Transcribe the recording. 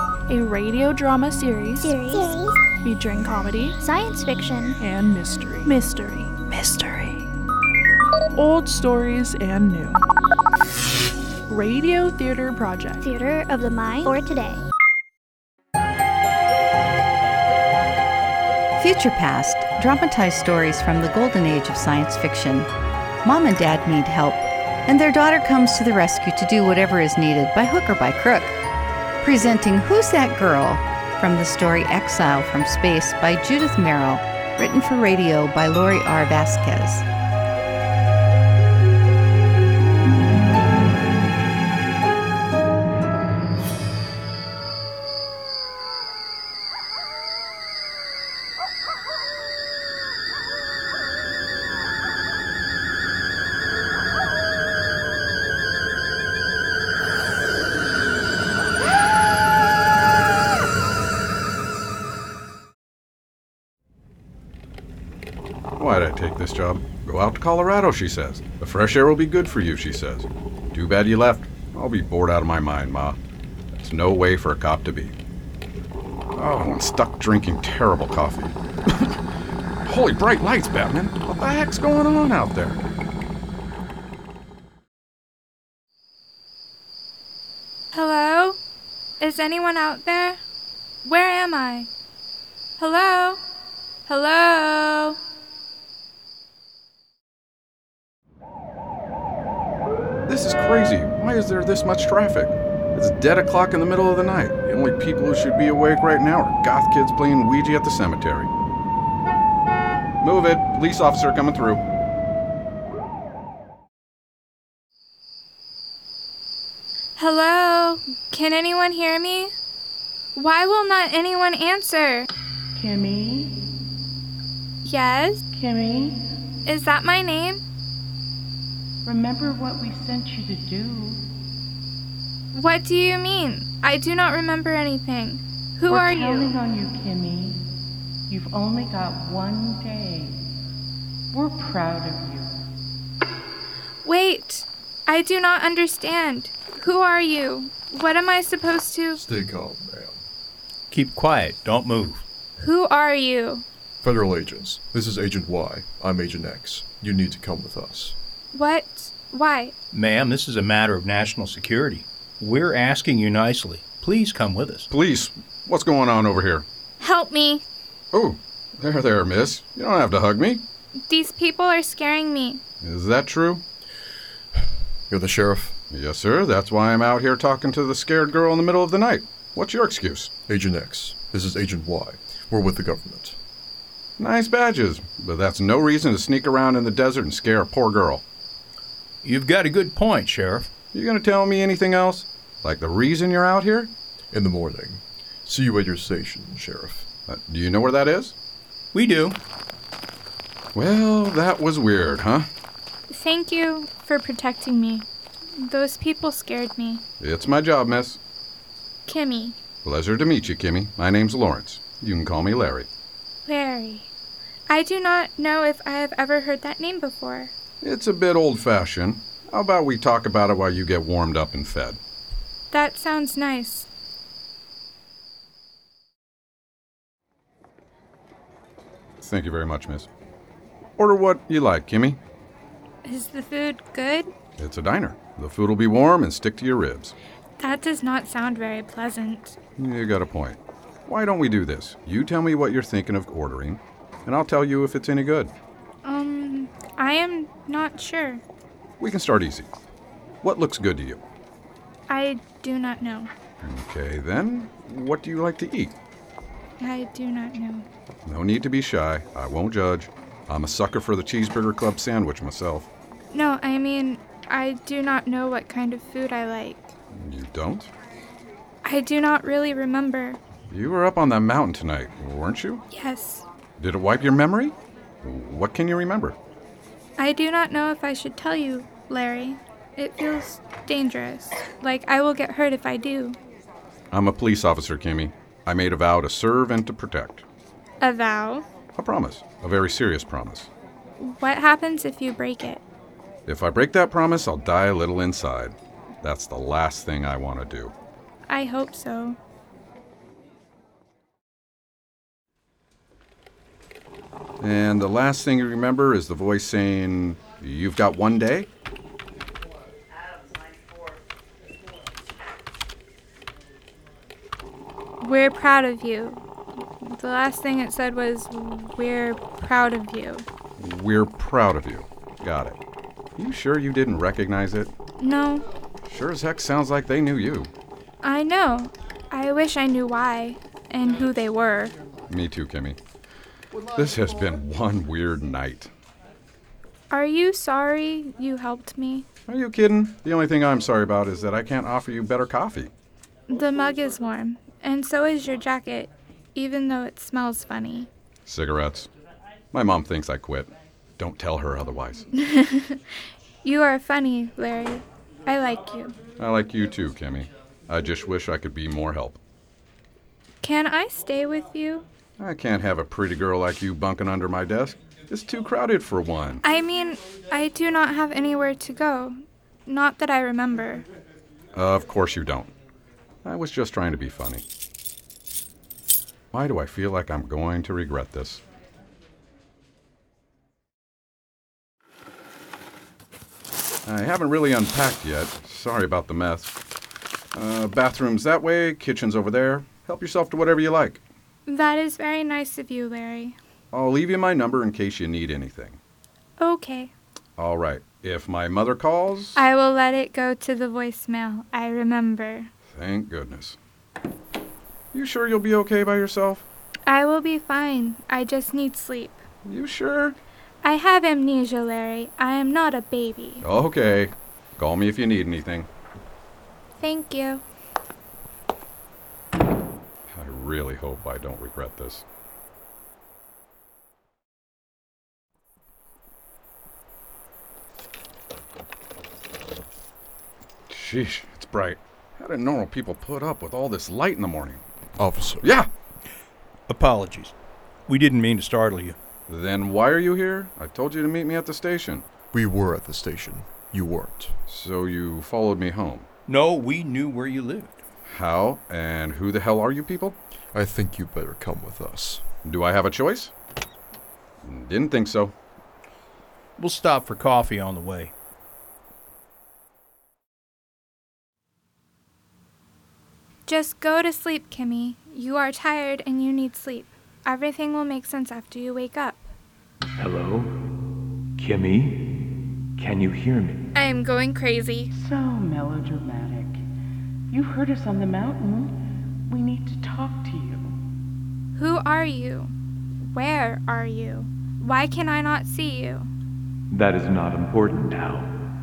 A radio drama series series, featuring comedy science fiction, and mystery. Mystery. Mystery. Old stories and new. Radio Theater Project. theater of the mind for today. Future Past dramatized stories from the golden age of science fiction. Mom and dad need help, and their daughter comes to the rescue to do whatever is needed by hook or by crook. Presenting Who's That Girl from the story Exile from Space by Judith Merrill, written for radio by Lori R. Vasquez. Why'd I take this job? Go out to Colorado, she says. The fresh air will be good for you, she says. Too bad you left. I'll be bored out of my mind, Ma. That's no way for a cop to be. Oh, I'm stuck drinking terrible coffee. Holy bright lights, Batman. What the heck's going on out there? Hello? Is anyone out there? Where am I? Hello? Hello? This is crazy. Why is there this much traffic? It's dead o'clock in the middle of the night. The only people who should be awake right now are goth kids playing Ouija at the cemetery. Move it. Police officer coming through. Hello? Can anyone hear me? Why will not anyone answer? Kimmy, Yes? Kimmy, Is that my name? remember what we sent you to do. What do you mean? I do not remember anything. Who We're are counting you? on you, Kimmy. You've only got one day. We're proud of you. Wait. I do not understand. Who are you? What am I supposed to? Stay calm, ma'am. Keep quiet. Don't move. Who are you? Federal agents, this is Agent Y. I'm Agent X. You need to come with us. What? Why? Ma'am, this is a matter of national security. We're asking you nicely. Please come with us. Police, what's going on over here? Help me. Oh, there, there, miss. You don't have to hug me. These people are scaring me. Is that true? You're the sheriff? Yes, sir. That's why I'm out here talking to the scared girl in the middle of the night. What's your excuse? Agent X, this is Agent Y. We're with the government. Nice badges, but that's no reason to sneak around in the desert and scare a poor girl. You've got a good point, Sheriff. You gonna tell me anything else? Like the reason you're out here? In the morning. See you at your station, Sheriff. Uh, do you know where that is? We do. Well, that was weird, huh? Thank you for protecting me. Those people scared me. It's my job, miss. Kimmy, Pleasure to meet you, Kimmy. My name's Lawrence. You can call me Larry. Larry. I do not know if I have ever heard that name before. It's a bit old fashioned. How about we talk about it while you get warmed up and fed? That sounds nice. Thank you very much, miss. Order what you like, Kimmy. Is the food good? It's a diner. The food will be warm and stick to your ribs. That does not sound very pleasant. You got a point. Why don't we do this? You tell me what you're thinking of ordering, and I'll tell you if it's any good. Um, I am not sure. We can start easy. What looks good to you? I do not know. Okay, then, what do you like to eat? I do not know. No need to be shy. I won't judge. I'm a sucker for the Cheeseburger Club sandwich myself. No, I mean, I do not know what kind of food I like. You don't? I do not really remember. You were up on that mountain tonight, weren't you? Yes. Did it wipe your memory? What can you remember? I do not know if I should tell you, Larry. It feels dangerous. Like I will get hurt if I do. I'm a police officer, Kimmy. I made a vow to serve and to protect. A vow? A promise. A very serious promise. What happens if you break it? If I break that promise, I'll die a little inside. That's the last thing I want to do. I hope so. And the last thing to remember is the voice saying, You've got one day? We're proud of you. The last thing it said was, We're proud of you. We're proud of you. Got it. You sure you didn't recognize it? No, Sure as heck sounds like they knew you. I know. I wish I knew why and who they were. Me too, Kimmy. This has been one weird night. Are you sorry you helped me? Are you kidding? The only thing I'm sorry about is that I can't offer you better coffee. The mug is warm, and so is your jacket, even though it smells funny. Cigarettes. My mom thinks I quit. Don't tell her otherwise. You are funny, Larry. I like you. I like you too, Kimmy. I just wish I could be more help. Can I stay with you? I can't have a pretty girl like you bunking under my desk. It's too crowded for one. I mean, I do not have anywhere to go. Not that I remember. Of course you don't. I was just trying to be funny. Why do I feel like I'm going to regret this? I haven't really unpacked yet. Sorry about the mess. Uh, bathrooms that way, kitchen's over there. Help yourself to whatever you like. That is very nice of you, Larry. I'll leave you my number in case you need anything. Okay. All right. If my mother calls, I will let it go to the voicemail. I remember. thank goodness. You sure you'll be okay by yourself? I will be fine. I just need sleep. You sure? I have amnesia, Larry. I am not a baby. Okay. Call me if you need anything. Thank you. I really hope I don't regret this. Sheesh, it's bright. How do normal people put up with all this light in the morning? Officer. Yeah! Apologies. We didn't mean to startle you. Then why are you here? I told you to meet me at the station. We were at the station. You weren't. So you followed me home. No, we knew where you lived. How and who the hell are you people? I think you better come with us. Do I have a choice? Didn't think so. We'll stop for coffee on the way. Just go to sleep, Kimmy. You are tired and you need sleep. Everything will make sense after you wake up. Hello? Kimmy? Can you hear me? I am going crazy. So melodramatic. You heard us on the mountain. We need to talk to you. Who are you? Where are you? Why can I not see you? That is not important now.